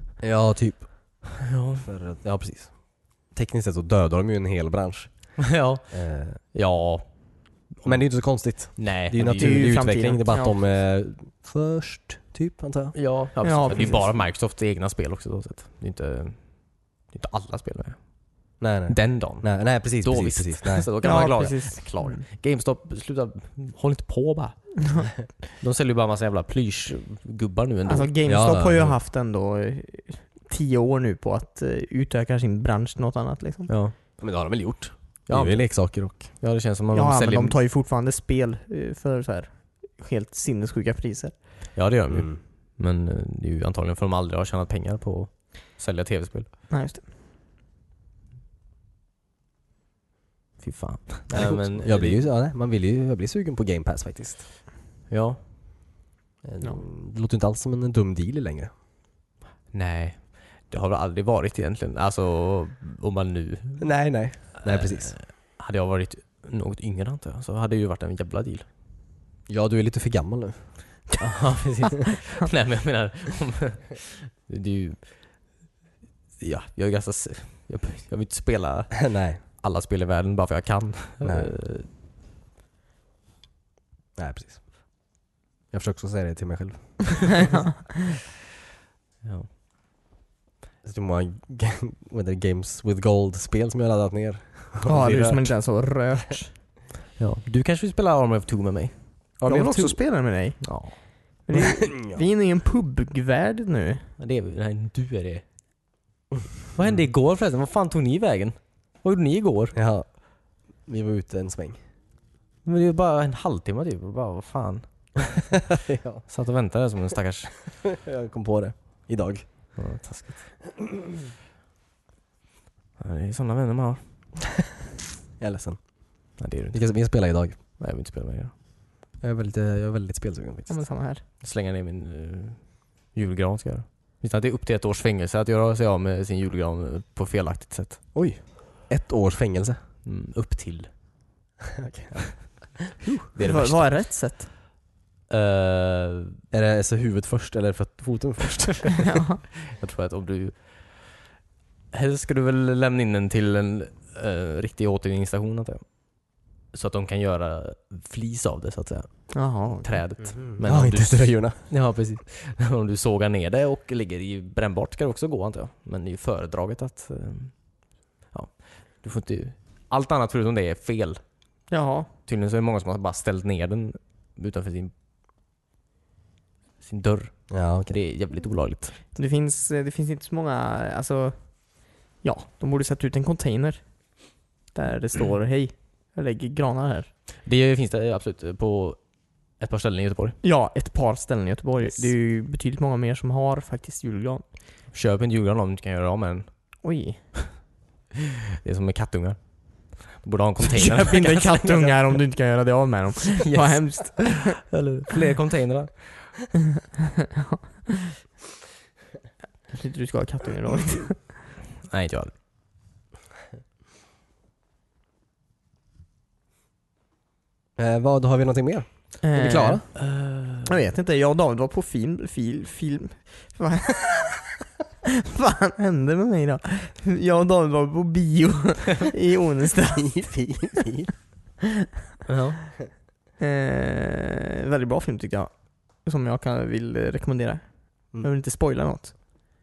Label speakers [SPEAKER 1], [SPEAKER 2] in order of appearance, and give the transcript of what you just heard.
[SPEAKER 1] Ja, typ.
[SPEAKER 2] Ja.
[SPEAKER 1] För, att- ja, precis. Tekniskt sett så dödar de ju en hel bransch.
[SPEAKER 2] ja.
[SPEAKER 1] Eh,
[SPEAKER 2] Ja.
[SPEAKER 1] Men det är ju inte så konstigt.
[SPEAKER 2] Nej.
[SPEAKER 1] Det är ju
[SPEAKER 3] ju
[SPEAKER 1] naturlig utveckling.
[SPEAKER 3] framtiden.
[SPEAKER 1] Det är bara att de är först, typ, antar jag.
[SPEAKER 2] Ja, ja,
[SPEAKER 3] Ja,
[SPEAKER 2] precis. det är ju
[SPEAKER 3] precis.
[SPEAKER 2] bara Microsofts egna spel också. Då, så att det, är inte, det är inte alla spel med.
[SPEAKER 1] Nej, nej.
[SPEAKER 2] Den dagen.
[SPEAKER 1] Nej, nej precis,
[SPEAKER 2] då
[SPEAKER 1] precis,
[SPEAKER 2] visst.
[SPEAKER 1] precis. Nej.
[SPEAKER 2] Så då kan man
[SPEAKER 3] Ja,
[SPEAKER 2] vara klar.
[SPEAKER 3] precis.
[SPEAKER 2] Klar.
[SPEAKER 3] Mm.
[SPEAKER 2] GameStop, sluta. Håll inte på bara. De säljer ju bara massa jävla plyschgubbar nu ändå.
[SPEAKER 3] Alltså
[SPEAKER 1] Ja,
[SPEAKER 3] GameStop
[SPEAKER 1] ja,
[SPEAKER 3] har ju
[SPEAKER 1] ja.
[SPEAKER 3] haft ändå eh, tio år nu på att eh, utöka sin bransch till något annat liksom.
[SPEAKER 2] ja.
[SPEAKER 1] Men det har de väl gjort? Det
[SPEAKER 2] Ja,
[SPEAKER 1] är väl leksaker och...
[SPEAKER 2] ja, det känns som att de
[SPEAKER 3] Ja, men
[SPEAKER 2] säljer...
[SPEAKER 3] de tar ju fortfarande spel eh, för så här helt sinnessjuka priser.
[SPEAKER 2] Ja, det gör
[SPEAKER 1] Mm.
[SPEAKER 2] de ju. Men eh, det är ju antagligen för att de aldrig har tjänat pengar på att sälja tv-spel.
[SPEAKER 3] Nej, just det.
[SPEAKER 2] Fy fan.
[SPEAKER 1] Nej, men, jag blir ju, ja, nej, man vill ju, jag blir sugen på game pass faktiskt.
[SPEAKER 2] Ja.
[SPEAKER 1] Eh,
[SPEAKER 3] Ja.
[SPEAKER 1] Det låter inte alls som en dum deal längre.
[SPEAKER 2] Nej. Det har det aldrig varit egentligen. Alltså, om man nu
[SPEAKER 1] Nej, nej. Nej,
[SPEAKER 2] Eh,
[SPEAKER 1] precis.
[SPEAKER 2] Hade jag varit något yngre antar jag, så hade det ju varit en jävla deal.
[SPEAKER 1] Ja, du är lite för gammal nu.
[SPEAKER 2] Ja, precis. Nej men jag menar, om, det är ju... Ja, jag är ganska... s- Jag, jag vill inte spela
[SPEAKER 1] nej.
[SPEAKER 2] alla spel i världen bara för jag kan.
[SPEAKER 1] Nej.
[SPEAKER 2] Eh,
[SPEAKER 1] Nej, precis. Jag försöker också säga det till mig själv.
[SPEAKER 2] Ja.
[SPEAKER 1] Det är så många ga- vad heter det, games with gold-spel som jag har laddat ner.
[SPEAKER 3] Ja, det är
[SPEAKER 1] Rört.
[SPEAKER 3] som man inte ens har rört.
[SPEAKER 2] Ja. Du kanske vill spela Army of Two med mig?
[SPEAKER 3] Jag
[SPEAKER 1] men typ-
[SPEAKER 3] vill
[SPEAKER 1] jag
[SPEAKER 3] också
[SPEAKER 1] tror-
[SPEAKER 3] spela med dig.
[SPEAKER 2] Ja.
[SPEAKER 3] Men det, vi är inne i en pubvärld nu.
[SPEAKER 2] Det är, nej, du är det. Vad hände igår förresten? Vad fan tog ni vägen? Vad gjorde ni igår?
[SPEAKER 1] Ja. Vi var ute en sväng.
[SPEAKER 2] Men det är bara en halvtimme typ. Bara, vad fan?
[SPEAKER 1] ja,
[SPEAKER 2] Satt och väntade som en stackars...
[SPEAKER 1] jag kom på det. Idag.
[SPEAKER 2] Ja, taskigt. Ja, det är sådana vänner man har.
[SPEAKER 1] Jag är ledsen.
[SPEAKER 2] Nej det är det inte.
[SPEAKER 1] Vi ska, vi ska spela idag.
[SPEAKER 2] Nej jag vill inte spela med er.
[SPEAKER 1] Jag är väldigt, eh, jag är väldigt spelsugen
[SPEAKER 3] Ja,
[SPEAKER 1] faktiskt.
[SPEAKER 3] men samma här.
[SPEAKER 2] Slänga ner min eh, julgran ska jag göra. Visst att det är upp till ett års fängelse att göra sig av med sin julgran eh, på felaktigt sätt?
[SPEAKER 1] Oj. Ett års fängelse.
[SPEAKER 2] Mm, upp till.
[SPEAKER 1] Det är det
[SPEAKER 3] Vad-
[SPEAKER 1] värsta.
[SPEAKER 3] Vad är rätt sätt?
[SPEAKER 2] Eh,
[SPEAKER 1] Är det alltså huvudet först eller för foten först?
[SPEAKER 3] ja.
[SPEAKER 2] jag tror att om du... Helst ska du väl lämna in den till en eh, riktig återvinningsstation antar jag. Så att de kan göra flis av det så att säga.
[SPEAKER 3] Jaha.
[SPEAKER 2] Trädet.
[SPEAKER 1] Men
[SPEAKER 2] om
[SPEAKER 1] ja,
[SPEAKER 2] du-
[SPEAKER 1] inte tröjorna.
[SPEAKER 2] Ja precis. Om du sågar ner det och ligger i brännbart ska det också gå antar jag. Men det är ju föredraget att... eh, Ja, du får inte... Allt annat förutom det är fel.
[SPEAKER 3] Jaha.
[SPEAKER 2] Tydligen så är det många som har bara ställt ner den utanför sin... Sin dörr.
[SPEAKER 1] Ja, okej.
[SPEAKER 2] Det är jävligt olagligt.
[SPEAKER 3] Det finns, eh, det finns inte så många, alltså... Ja, de borde sätta ut en container. Där det står hej, jag lägger granar här.
[SPEAKER 2] Det finns det absolut. På Ett par ställen i Göteborg.
[SPEAKER 3] Ja, ett par ställen i Göteborg. Det är ju betydligt många mer som har faktiskt julgran.
[SPEAKER 2] Köp en julgran om du inte kan göra av med den.
[SPEAKER 3] Oj.
[SPEAKER 2] Det är som med kattungar. Du borde ha en container.
[SPEAKER 3] Köp inte kattungar om du inte kan göra det av med dem. Vad
[SPEAKER 2] yes.
[SPEAKER 3] hemskt.
[SPEAKER 2] Eller Fler containrar.
[SPEAKER 3] Jag tyckte du ska ha kattungar idag.
[SPEAKER 2] Nej, inte jag.
[SPEAKER 1] Eh, vad, har vi någonting mer?
[SPEAKER 3] Är
[SPEAKER 1] vi klara?
[SPEAKER 3] Jag vet inte, jag och David var på film, fil, film. Vad fan hände med mig idag? Jag och David var på bio i Onesta.
[SPEAKER 2] Ja.
[SPEAKER 3] Eh, väldigt bra film tyckte jag. Som jag kan, vill eh, rekommendera. Jag vill inte spoila något.